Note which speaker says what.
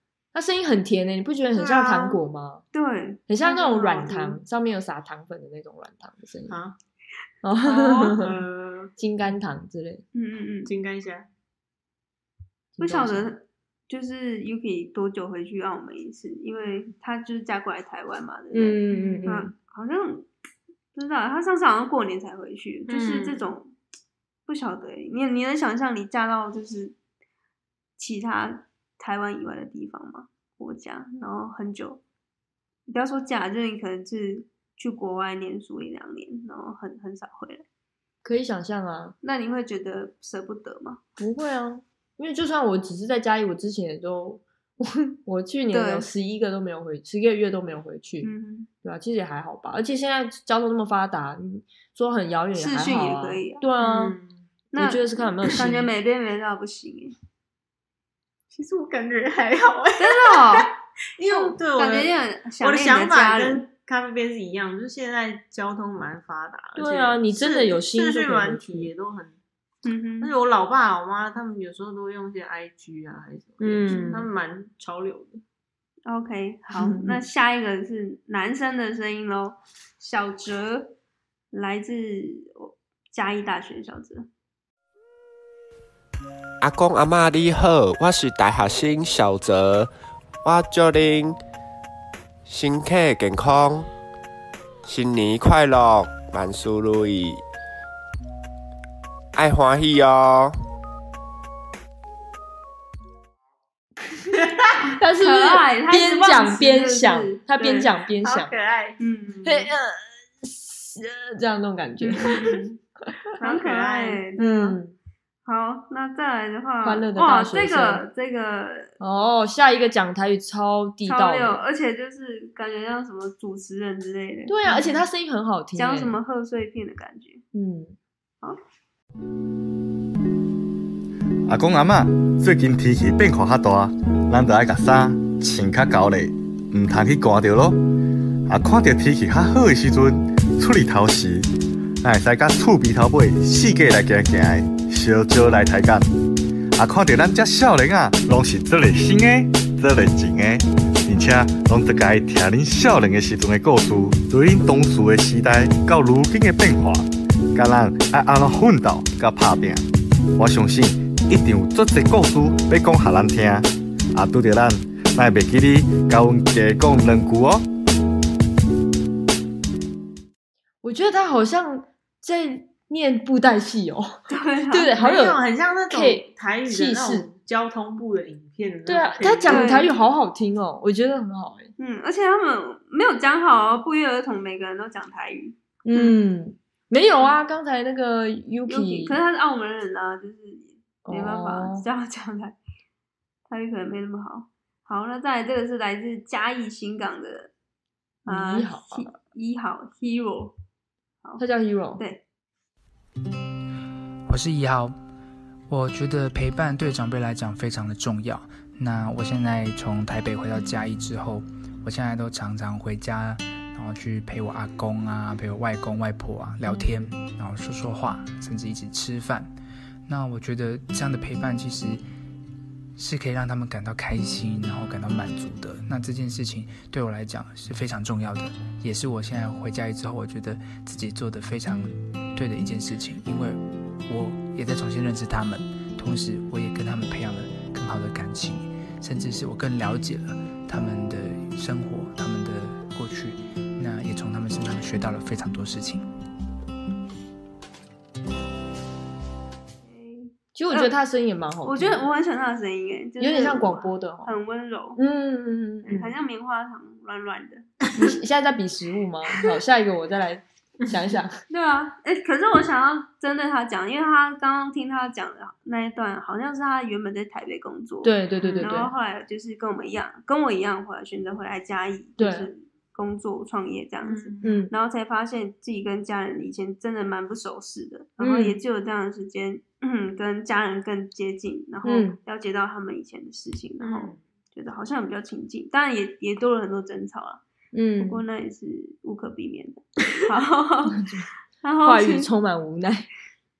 Speaker 1: 他声音很甜呢，你不觉得很像糖果吗？
Speaker 2: 对，
Speaker 1: 很像那种软
Speaker 2: 那就好
Speaker 1: 糖，上面有撒糖粉的那种软糖的声音，
Speaker 3: 啊，
Speaker 1: 哦，
Speaker 3: 呃，
Speaker 1: 金甘糖之类。
Speaker 2: 嗯嗯嗯，
Speaker 3: 金刚侠，
Speaker 2: 不晓
Speaker 1: 金甘
Speaker 2: 得就是 Yuki 多久回去澳门一次，因为他就是嫁过来台湾嘛，对不对？
Speaker 1: 嗯嗯嗯嗯嗯，
Speaker 2: 嗯，好像不知道，他上次好像过年才回去，就是这
Speaker 3: 嗯
Speaker 2: 种不晓得欸，你你能想象你嫁到就是其他台湾以外的地方吗？国家，然后很久，你不要说嫁，就是你可能是去国外念书一两年，然后很很少回来，
Speaker 1: 可以想象啊，
Speaker 2: 那你会觉得舍不得吗？
Speaker 1: 不会啊，因为就算我只是在家里，我之前也都我我去年有
Speaker 2: 对
Speaker 1: 十一个都没有回，十一个月都没有回去，
Speaker 2: 嗯
Speaker 1: 对啊，其实也还好吧。而且现在交通那么发达，你说很遥远也还
Speaker 2: 视讯
Speaker 1: 好
Speaker 2: 也
Speaker 1: 啊。
Speaker 2: 可以啊
Speaker 1: 对啊，
Speaker 3: 嗯
Speaker 1: 我
Speaker 2: 那
Speaker 1: 觉得是看有没有
Speaker 2: 感觉
Speaker 1: 心
Speaker 2: 没边没到不行哎，
Speaker 3: 其实我感觉还好哎，
Speaker 2: 真的哦，
Speaker 3: 因为我对我
Speaker 2: 感觉有
Speaker 3: 的
Speaker 2: 点
Speaker 3: 我
Speaker 2: 想
Speaker 3: 的
Speaker 2: 念你
Speaker 3: 想
Speaker 2: 的家
Speaker 3: 法
Speaker 2: 人。
Speaker 3: 跟咖啡边是一样，就是现在交通蛮发达，而
Speaker 1: 对
Speaker 3: 且
Speaker 1: 啊你真的
Speaker 3: 视
Speaker 1: 有心就
Speaker 3: 视讯
Speaker 1: 可以
Speaker 3: 软
Speaker 1: 回
Speaker 3: 体
Speaker 1: 去
Speaker 3: 也都很，
Speaker 2: 嗯
Speaker 3: 而且
Speaker 2: 哼，
Speaker 3: 我老爸老妈他们有时候都会用一些 IG 啊还是什么，
Speaker 1: 嗯
Speaker 3: 他们蛮潮流的。
Speaker 2: OK，好，
Speaker 3: 嗯
Speaker 2: 那下一个是男生的声音喽，小哲，来自嘉义大学，小哲，
Speaker 4: 阿公阿嬷你好，我是大学生小泽，我祝恁身体健康，新年快乐，万事如意，爱欢喜哦。
Speaker 1: 他是不
Speaker 2: 可爱
Speaker 1: 是
Speaker 2: 他
Speaker 1: 边
Speaker 2: 一直忘
Speaker 1: 讲
Speaker 2: 词
Speaker 1: 边
Speaker 2: 是不是
Speaker 1: 想？他
Speaker 2: 对
Speaker 1: 边讲边
Speaker 3: 好
Speaker 1: 想
Speaker 3: 可，爱，
Speaker 2: 嗯，
Speaker 1: 对， 呃，呃这样那种感觉。
Speaker 2: 很可爱欸，嗯，
Speaker 1: 嗯，
Speaker 2: 好，那再来的话，
Speaker 1: 欢乐的
Speaker 2: 哇，
Speaker 1: 大学
Speaker 2: 这个这个
Speaker 1: 哦，下一个讲台语超地
Speaker 2: 超
Speaker 1: 道
Speaker 2: 六，
Speaker 1: 的，
Speaker 2: 而且就是感觉像什么主持人之类的，
Speaker 1: 对
Speaker 3: 嗯
Speaker 1: 啊，而且他声音很好听。
Speaker 2: 嗯
Speaker 1: 欸
Speaker 2: 讲什？么贺岁片的感觉，
Speaker 1: 嗯，
Speaker 5: 阿公阿嬷，最近天气变化较大，咱就爱甲衫穿较厚咧，毋通去寒着咯。啊，看到天气较好诶时阵，出日头时，咱会使甲厝边头尾四界来行行诶，小招来抬杠。啊，看到咱遮少年啊，拢是做热心诶，做热情诶，而且拢一家听恁少年诶时阵诶故事，对恁当时诶时代到如今诶变化，甲咱爱安怎奋斗甲打拼。我相信一定有足侪故事要讲给咱听，啊，拄着咱，咱会袂记哩，甲阮加讲两句哦。
Speaker 1: 我觉得他好像在念布袋戏哦，
Speaker 2: 对啊
Speaker 1: 对不对？好
Speaker 3: 没
Speaker 1: 有
Speaker 3: 有很像那种
Speaker 1: K-
Speaker 3: 台语
Speaker 1: 气
Speaker 3: 的那
Speaker 1: 势
Speaker 3: 种交通部的影片的
Speaker 1: 对啊他
Speaker 3: 那，种 K-pop
Speaker 1: 讲的
Speaker 2: 对
Speaker 1: 台语好好听哦，我觉得很好哎、
Speaker 2: 嗯，而且他们没有讲好哦，不约而同每个人都讲台语
Speaker 1: 嗯，没有啊，刚才那个 Yuki，
Speaker 2: ，Yuki，可是他是澳门人啊，就是没办法，
Speaker 1: 哦
Speaker 2: 这样讲来，台语可能没那么好。好，那再来这个是来自嘉义新港的啊
Speaker 1: 一号吧
Speaker 2: ，He- 一号 Hero，
Speaker 1: 他叫 Hero，
Speaker 2: 对，
Speaker 6: 我是一豪。我觉得陪伴对长辈来讲非常的重要。那我现在从台北回到嘉义之后，我现在都常常回家，然后去陪我阿公啊，陪我外公外婆啊聊天，然后说说话，甚至一起吃饭。那我觉得这样的陪伴其实是可以让他们感到开心，然后感到满足的。那这件事情对我来讲是非常重要的，也是我现在回家之后，我觉得自己做的非常对的一件事情，因为我也在重新认识他们，同时我也跟他们培养了更好的感情，甚至是我更了解了他们的生活、他们的过去，那也从他们身上学到了非常多事情。
Speaker 1: 其实我觉得他的声音也蛮好听的，
Speaker 2: 嗯我觉得我很喜欢他的声音，哎，就是
Speaker 1: 哦有点像广播的哦。
Speaker 2: 很温柔，
Speaker 1: 嗯嗯嗯嗯嗯。
Speaker 2: 很像棉花糖，软软的。
Speaker 1: 你现在在比食物吗？好，下一个我再来想一 想。
Speaker 2: 对啊，哎、可是我想要针对他讲，因为他刚刚听他讲的那一段，好像是他原本在台北工作，
Speaker 1: 对对对对
Speaker 2: 嗯然后
Speaker 1: 对，
Speaker 2: 后来就是跟我们一样，跟我一样，回来选择回来嘉义，
Speaker 1: 对
Speaker 2: 就是工作创业这样子，
Speaker 3: 嗯
Speaker 1: 嗯
Speaker 2: 然后才发现自己跟家人以前真的蛮不熟识的，然后
Speaker 1: 嗯
Speaker 2: 也只有这样的时间，嗯，跟家人更接近，然后
Speaker 1: 嗯
Speaker 2: 了解到他们以前的事情，然后
Speaker 3: 嗯
Speaker 2: 觉得好像比较亲近，当然也也多了很多争吵啊，不
Speaker 1: 嗯，
Speaker 2: 过那也是无可避免的。 好，然后
Speaker 1: 话
Speaker 2: 去
Speaker 1: 语充满无奈。